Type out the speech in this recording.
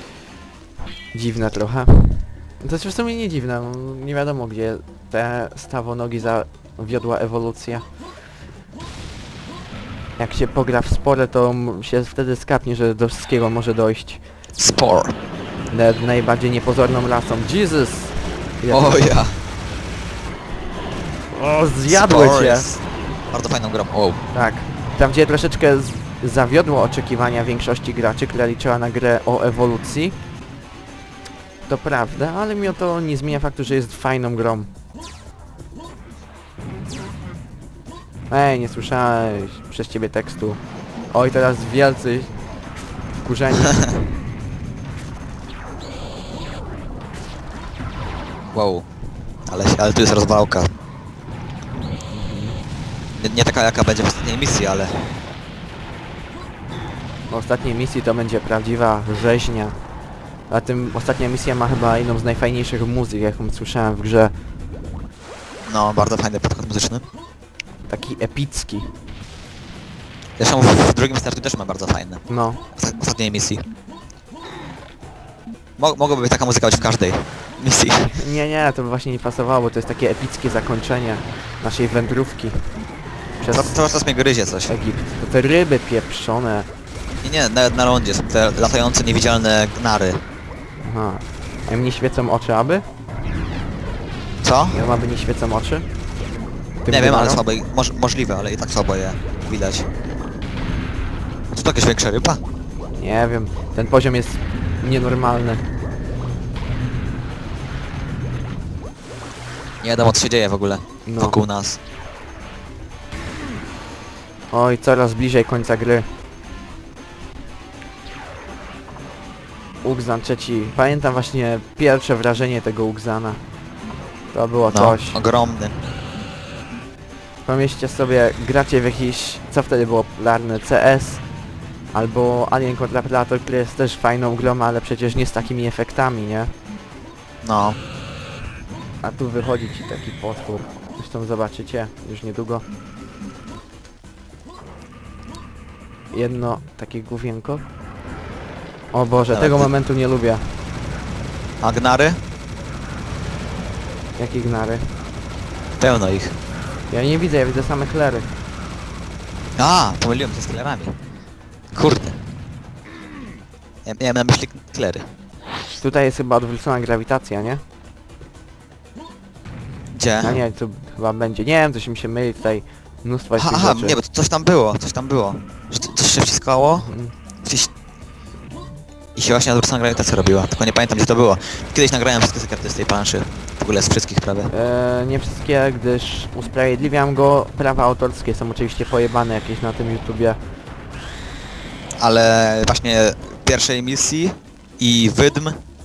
Dziwne trochę. To jest w sumie nie dziwne, no, nie wiadomo gdzie te stawonogi zawiodła ewolucja. Jak się pogra w spore, to m- się wtedy skapnie, że do wszystkiego może dojść. Spore. Nawet najbardziej niepozorną rasą. Jesus! Ja- O ja. O, zjadły Spore cię! Bardzo fajną grą. O. Tak. Wprawdzie troszeczkę z zawiodło oczekiwania większości graczy, która liczyła na grę o ewolucji. To prawda, ale mimo to nie zmienia faktu, że jest fajną grą. Ej, nie słyszałeś przez ciebie tekstu. Oj, teraz wielcy wkurzeni. Wow. Ale, ale tu jest rozwałka. Nie, nie taka jaka będzie w ostatniej misji, ale... W ostatniej misji to będzie prawdziwa rzeźnia. A tym ostatnia misja ma chyba jedną z najfajniejszych muzyk, jaką słyszałem w grze. No, bardzo fajny podkład muzyczny. Taki epicki. Zresztą w, w drugim startu też ma bardzo fajny. No. W osta- w ostatniej misji. Mo mogłoby być taka muzyka być w każdej misji. Nie, nie, to by właśnie nie pasowało, bo to jest takie epickie zakończenie naszej wędrówki przez To, to czas mnie gryzie coś. Egipt. To te ryby pieprzone. Nie, nie, nawet na lądzie są te latające niewidzialne gnary. Aha. A mnie świecą oczy, aby? Co? Ja aby nie świecą oczy? Tym nie wiem, ale gnarom? słabo, i- moż, możliwe, ale i tak słabo je widać. Tu to jakaś większa ryba? Nie wiem, ten poziom jest nienormalny. Nie wiadomo co się dzieje w ogóle No. wokół nas. Oj, coraz bliżej końca gry. Ugzan trzeci. Pamiętam właśnie pierwsze wrażenie tego Ugzana. To było No, coś. ogromny. Pomyślcie sobie, gracie w jakiś, co wtedy było popularne, CS albo Alien kontra Predator, który jest też fajną grą, ale przecież nie z takimi efektami, nie? No. A tu wychodzi ci taki potwór. Zresztą zobaczycie już niedługo. Jedno takie główienko. O Boże, Ale tego ty- momentu nie lubię. Agnary? Jakie gnary. Pełno ich. Ja nie widzę, ja widzę same chlery. A, pomyliłem się z klerami. Kurde. Ja miałem na myśli klery. Tutaj jest chyba odwrócona grawitacja, nie? Gdzie? No nie, to chyba będzie. Nie wiem, coś mi się myli tutaj. Mnóstwo Aha, tych aha, rzeczy. nie, bo to coś tam było, coś tam było. Że to, coś się wciskało Mm. gdzieś... I się właśnie odwrócona grawitacja robiła, tylko nie pamiętam gdzie to było. Kiedyś nagrałem wszystkie sekrety z tej planszy. W ogóle z wszystkich prawie. E, nie wszystkie, gdyż usprawiedliwiam go. Prawa autorskie są oczywiście pojebane jakieś na tym YouTubie. Ale właśnie pierwszej misji i wydm